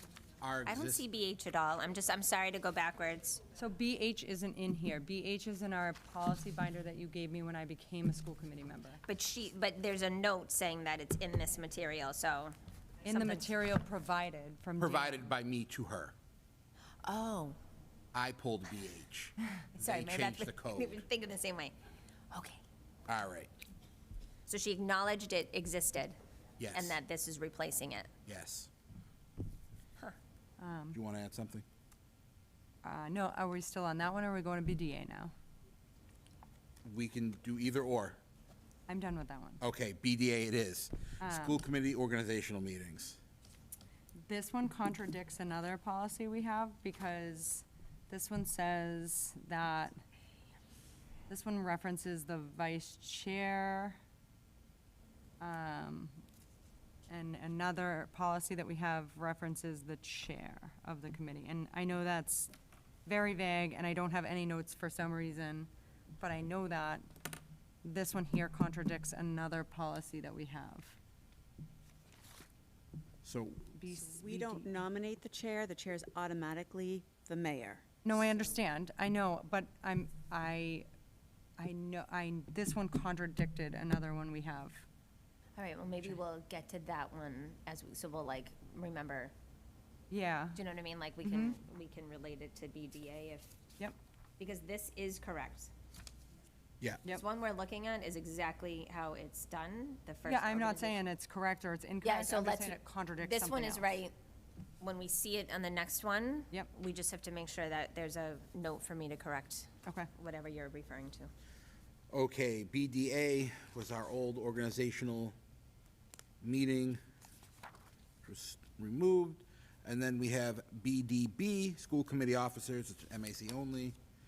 our I don't exist- see BH at all. I'm just, I'm sorry to go backwards. So BH isn't in here. BH is in our policy binder that you gave me when I became a school committee member. But she, but there's a note saying that it's in this material, so. In the something- material provided from. Dan. provided by me to her. Oh, I pulled BH. sorry, They maybe that's. changed the code. Thinking the same way. Okay. All right, So she acknowledged it existed. Yes. And that this is replacing it. yes. Do Um. you want to add something? Uh, no, are we still on that one or are we going to BDA now? We can do either or. I'm done with that one. Okay, BDA it is. Um. School committee organizational meetings. This one contradicts another policy we have because this one says that, this one references the vice chair. um, And another policy that we have references the chair of the committee. And I know that's very vague and I don't have any notes for some reason, but I know that this one here contradicts another policy that we have. So, B- We don't nominate the chair, the chair is automatically the mayor. No, I understand, I know, but I'm, I, I know, I, this one contradicted another one we have. All right, well, maybe we'll get to that one as, we so we'll like, remember, Yeah, do you know what I mean? Like, we can, Mm-hmm. we can relate it to BDA if, yep, because this is correct. yeah. This one we're looking at is exactly how it's done, the first. yeah, I'm not organization. saying it's correct or it's Yeah, incorrect, so I'm just let's. saying it contradicts This one something is else. right. When we see it on the next one. Yep. We just have to make sure that there's a note for me to correct Okay, whatever you're referring to. Okay, BDA was our old organizational meeting, which was removed. And then we have BDB, School Committee Officers, it's MAC only,